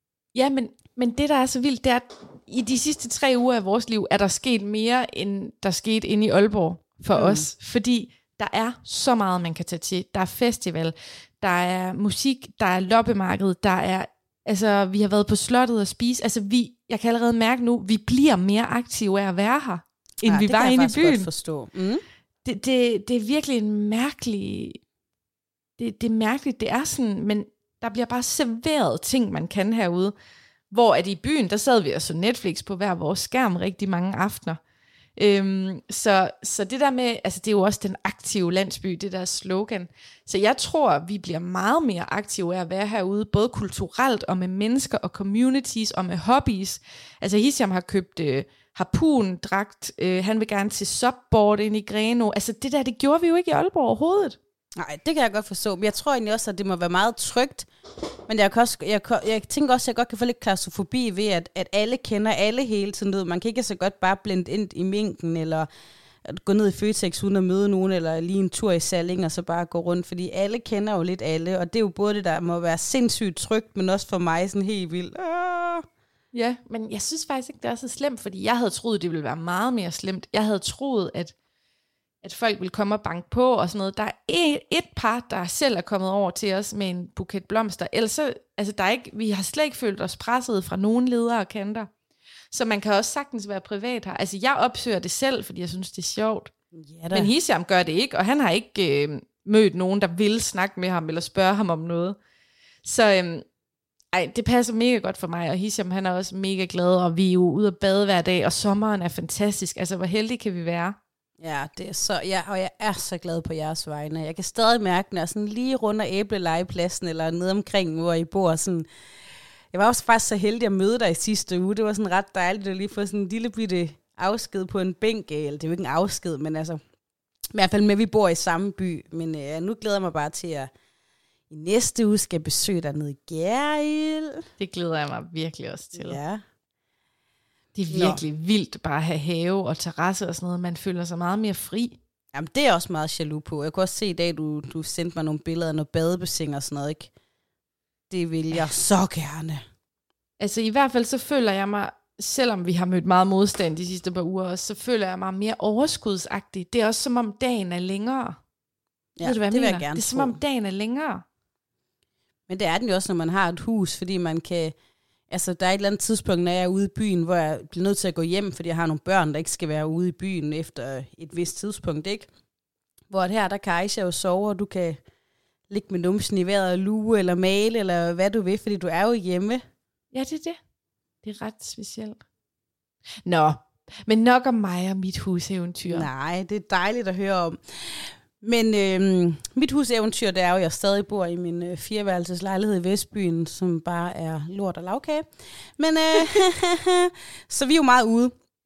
Ja, men, men det, der er så vildt, det er, at i de sidste tre uger af vores liv, er der sket mere, end der skete inde i Aalborg for mm. os. Fordi der er så meget, man kan tage til. Der er festival, der er musik, der er loppemarked, der er, altså, vi har været på slottet og spise. Altså, vi, jeg kan allerede mærke nu, vi bliver mere aktive af at være her, end ja, vi var inde i byen. Godt forstå. Mm. Det, det, det er virkelig en mærkelig, det, det er mærkeligt, det er sådan, men der bliver bare serveret ting, man kan herude. Hvor at i byen, der sad vi og så Netflix på hver vores skærm rigtig mange aftener. Øhm, så, så det der med, altså det er jo også den aktive landsby, det der slogan. Så jeg tror, vi bliver meget mere aktive af at være herude, både kulturelt og med mennesker og communities og med hobbies. Altså Hisham har købt øh, harpundragt, øh, han vil gerne til subboard ind i Greno. Altså det der, det gjorde vi jo ikke i Aalborg overhovedet. Nej, det kan jeg godt forstå. Men jeg tror egentlig også, at det må være meget trygt. Men jeg, kan også, jeg, jeg tænker også, at jeg godt kan få lidt klaustrofobi ved, at, at alle kender alle hele tiden. Man kan ikke så godt bare blende ind i minken, eller at gå ned i Føtex uden at møde nogen, eller lige en tur i Salling, og så bare gå rundt. Fordi alle kender jo lidt alle, og det er jo både det, der må være sindssygt trygt, men også for mig sådan helt vildt. Ah. Ja, men jeg synes faktisk ikke, det er så slemt, fordi jeg havde troet, det ville være meget mere slemt. Jeg havde troet, at at folk vil komme og banke på og sådan noget. Der er et, et par, der selv er kommet over til os med en buket blomster. Ellers så, altså der er ikke, vi har slet ikke følt os presset fra nogen ledere og kanter. Så man kan også sagtens være privat her. Altså jeg opsøger det selv, fordi jeg synes, det er sjovt. Ja, Men Hisham gør det ikke, og han har ikke øh, mødt nogen, der vil snakke med ham eller spørge ham om noget. Så øh, ej, det passer mega godt for mig, og Hisham han er også mega glad, og vi er jo ude at bade hver dag, og sommeren er fantastisk. Altså hvor heldige kan vi være? Ja, det er så, ja, og jeg er så glad på jeres vegne. Jeg kan stadig mærke, når jeg sådan lige rundt af æblelegepladsen, eller nede omkring, hvor I bor, sådan, Jeg var også faktisk så heldig at møde dig i sidste uge. Det var sådan ret dejligt at lige få sådan en lille bitte afsked på en bænk. Eller det er jo ikke en afsked, men altså... I hvert fald med, at vi bor i samme by. Men øh, nu glæder jeg mig bare til at i næste uge skal besøge dig nede i Gerild. Det glæder jeg mig virkelig også til. Ja. Det er virkelig Nå. vildt bare at have have og terrasse og sådan noget. Man føler sig meget mere fri. Jamen, det er også meget jaloux på. Jeg kunne også se i dag, du, du sendte mig nogle billeder af noget badebassin og sådan noget, ikke? Det vil jeg så gerne. Altså i hvert fald så føler jeg mig, selvom vi har mødt meget modstand de sidste par uger, så føler jeg mig mere overskudsagtig. Det er også som om dagen er længere. Ja, Ved du, hvad jeg det mener? vil jeg gerne Det er som om dagen er længere. Men det er den jo også, når man har et hus, fordi man kan... Altså, der er et eller andet tidspunkt, når jeg er ude i byen, hvor jeg bliver nødt til at gå hjem, fordi jeg har nogle børn, der ikke skal være ude i byen efter et vist tidspunkt, ikke? Hvor her, der kan Aisha jo sove, og du kan ligge med numsen i vejret og lue, eller male, eller hvad du vil, fordi du er jo hjemme. Ja, det er det. Det er ret specielt. Nå, men nok om mig og mit huseventyr. Nej, det er dejligt at høre om. Men øh, mit huseventyr, det er jo, at jeg stadig bor i min øh, fireværelses lejlighed i Vestbyen, som bare er lort og lavkage. Men øh, så vi er jo meget ude.